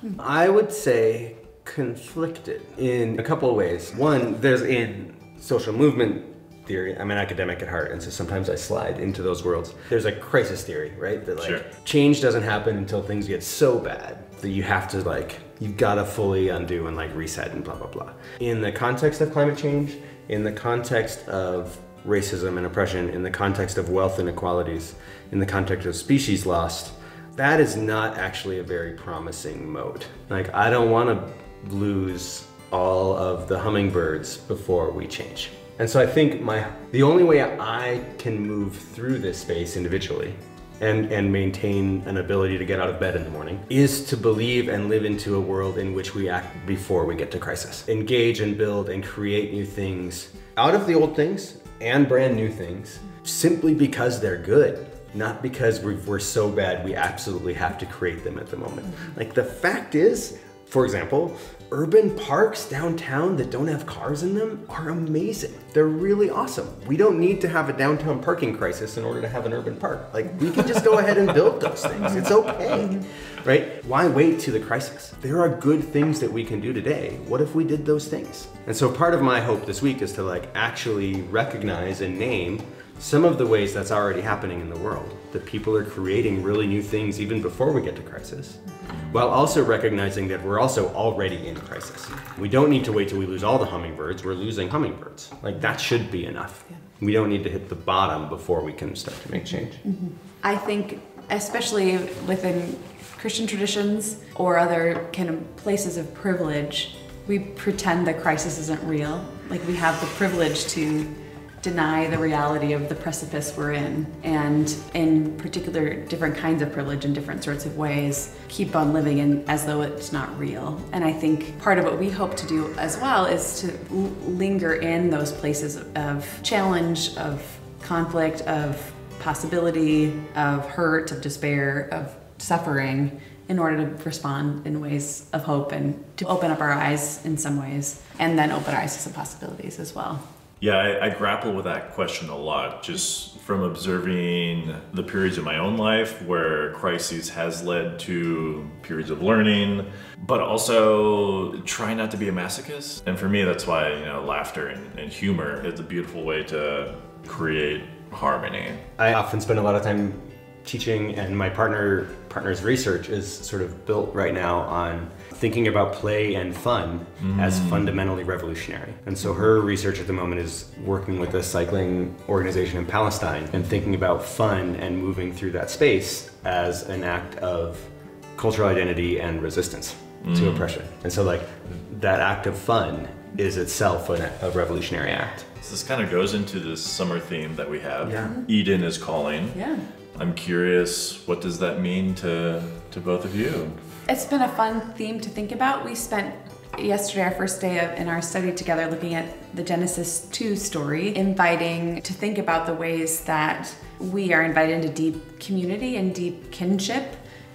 I would say conflicted in a couple of ways. One, there's in social movement theory. I'm an academic at heart, and so sometimes I slide into those worlds. There's a crisis theory, right? That like Sure. change doesn't happen until things get so bad that you have to like you've got to fully undo and like reset and blah blah blah. In the context of climate change, in the context of racism and oppression, in the context of wealth inequalities, in the context of species lost, that is not actually a very promising mode. Like, I don't want to lose all of the hummingbirds before we change. And so I think my the only way I can move through this space individually and, and maintain an ability to get out of bed in the morning is to believe and live into a world in which we act before we get to crisis. Engage and build and create new things out of the old things and brand new things simply because they're good not because we're, we're so bad we absolutely have to create them at the moment. Mm-hmm. Like the fact is, for example, urban parks downtown that don't have cars in them are amazing. They're really awesome. We don't need to have a downtown parking crisis in order to have an urban park. Like we can just go ahead and build those things. It's okay. Mm-hmm. Right? Why wait to the crisis? There are good things that we can do today. What if we did those things? And so part of my hope this week is to like actually recognize and name some of the ways that's already happening in the world. That people are creating really new things even before we get to crisis while also recognizing that we're also already in crisis. We don't need to wait till we lose all the hummingbirds. We're losing hummingbirds. Like that should be enough. We don't need to hit the bottom before we can start to make change. Mm-hmm. I think, especially within Christian traditions or other kind of places of privilege, we pretend that crisis isn't real. Like we have the privilege to deny the reality of the precipice we're in, and in particular, different kinds of privilege in different sorts of ways, keep on living in as though it's not real. And I think part of what we hope to do as well is to linger in those places of challenge, of conflict, of possibility, of hurt, of despair, of suffering in order to respond in ways of hope and to open up our eyes in some ways and then open our eyes to some possibilities as well. Yeah, I, I grapple with that question a lot, just from observing the periods of my own life where crises has led to periods of learning, but also try not to be a masochist. And for me, that's why you know laughter and, and humor is a beautiful way to create harmony. I often spend a lot of time teaching, and my partner partner's research is sort of built right now on thinking about play and fun as mm. fundamentally revolutionary. And so her research at the moment is working with a cycling organization in Palestine and thinking about fun and moving through that space as an act of cultural identity and resistance to mm. oppression. And so like that act of fun is itself an, a revolutionary act. So this kind of goes into this summer theme that we have. Yeah. Eden is calling. Yeah. I'm curious, what does that mean to to both of you? It's been a fun theme to think about. We spent yesterday, our first day of in our study together, looking at the Genesis 2 story, inviting to think about the ways that we are invited into deep community and deep kinship,